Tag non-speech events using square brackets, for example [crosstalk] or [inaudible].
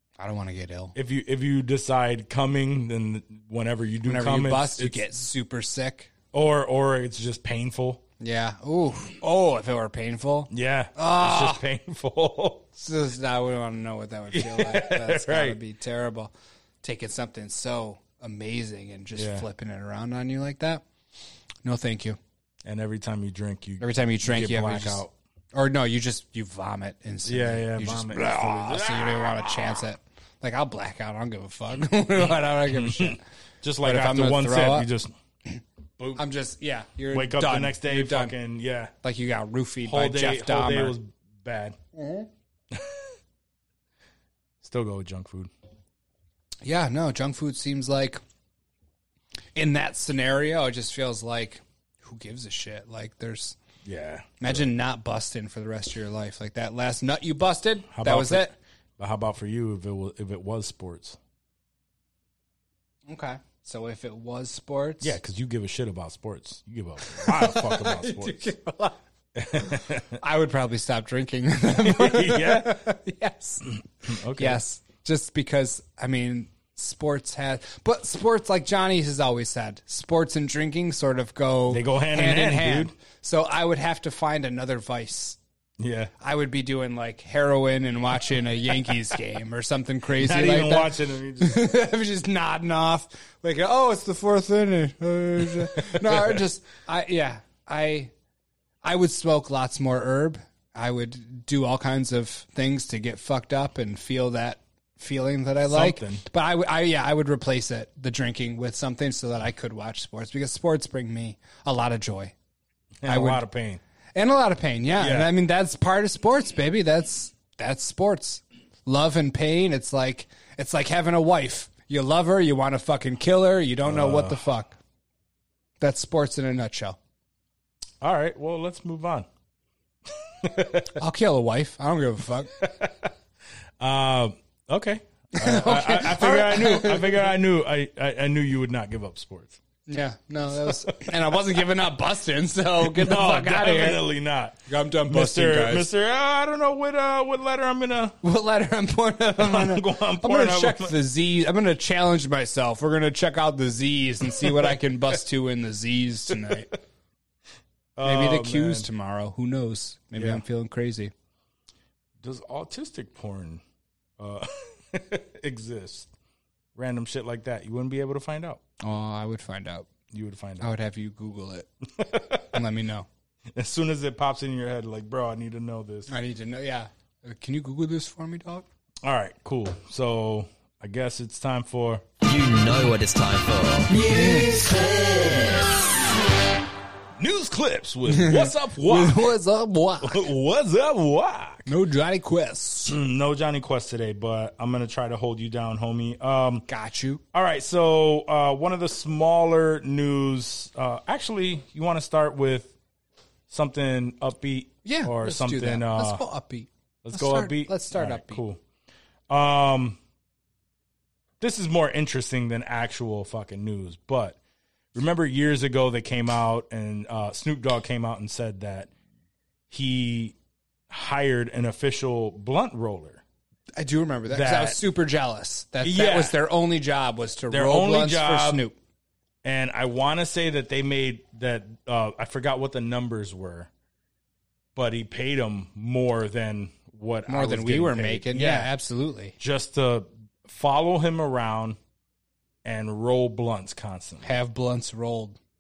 I don't want to get ill. If you if you decide coming, then whenever you do Whenever come, you it's- bust, you it's- get super sick. or or it's just painful. Yeah. Ooh. Oh, if it were painful, Yeah, it's Ah. just painful. [laughs] It's just- I wouldn't want to know what that would feel like. That's gotta right. be terrible. Taking something so amazing and just Yeah. flipping it around on you like that. No, thank you. and every time you drink, you Every time you drink, get you, have blackout. to just- or no, you just you vomit instantly. Yeah, yeah, you just vomit blah, instantly. so you don't even want to chance it. Like I'll black out. I don't give a fuck. [laughs] [laughs] I don't give a shit. just like if I'm after gonna one throw sip, up- you just I'm just yeah. You're wake up the done. next day, You're done. fucking yeah. like you got roofied Whole by day, Jeff whole day Dahmer. Mm-hmm. was bad. [laughs] Still go with junk food. yeah, no, junk food seems like in that scenario, it just feels like who gives a shit? Like there's Yeah, imagine not busting for the rest of your life. Like that last nut you busted, How that about was for- it. but how about for you if it was if it was sports? Okay. So if it was sports, Yeah, because you give a shit about sports. You give a [laughs] lot of fuck about sports. [laughs] I would probably stop drinking. [laughs] yeah. yes. [clears throat] Okay. Yes. Just because, I mean, sports has, but sports, like Johnny has always said, sports and drinking sort of go, They go hand in hand, dude. So I would have to find another vice. [laughs] Yeah. I would be doing like heroin and watching a Yankees [laughs] game or something crazy Not like even that. watching them. You [laughs] just, I was just nodding off, like, "Oh, it's the fourth inning." [laughs] no, I just, I yeah, I, I would smoke lots more herb. I would do all kinds of things to get fucked up and feel that feeling that I like. Something. But I, would- I, yeah, I would replace it, the drinking, with something so that I could watch sports because sports bring me a lot of joy and a would- lot of pain. and a lot of pain. Yeah. Yeah. and I mean that's part of sports, baby. That's that's sports. Love and pain. It's like it's like having a wife. You love her. You want to fucking kill her. You don't know what the fuck. That's sports in a nutshell. All right. Well, let's move on. I'll kill a wife. I don't give a fuck. Um, okay. I, I, I, I figure I knew. I figure I knew. I, I, I knew you would not give up sports. [laughs] Yeah, no, that was, [laughs] and I wasn't giving up busting, so get the No, fuck out of here. definitely not. I'm done Mister, Mister, uh, I don't know what uh, what letter I'm gonna. [laughs] What letter I'm born of? I'm [laughs] gonna, I'm going- I'm I'm pouring gonna up check with the Z's. I'm gonna challenge myself. We're gonna check out the Z's and see what I [laughs] can bust to in the Z's tonight. Maybe the Oh, Q's man. tomorrow. Who knows? Maybe Yeah. I'm feeling crazy. Does autistic porn uh, [laughs] exist? Random shit like that. You wouldn't be able to find out. Oh, I would find out. You would find I out would have you Google it and let me know. as soon as it pops in your head. Like, bro, I need to know this. I need to know. Yeah, Uh, can you Google this for me, dog? All right, cool. So I guess it's time for. You know what it's time for. news clips [laughs] with what's up why What's up, boy? [laughs] what's up why No Johnny Quest. no johnny quest today but i'm gonna try to hold you down homie um Got you. all right so uh one of the smaller news uh actually you want to start with something upbeat Yeah, or let's do something that. uh let's go upbeat. let's go start, upbeat Let's start All right, upbeat. cool um this is more interesting than actual fucking news but remember years ago they came out and uh, snoop dogg came out and said that he hired an official blunt roller I do remember that. 'cause I was That- super jealous. That that Yeah. was their only job was to Their roll only blunts job- for Snoop. and i want to say that they made that uh, i forgot what the numbers were but he paid him more than what I More than was we getting were paid. making. Yeah, absolutely. just to follow him around and roll blunts constantly. Have blunts rolled.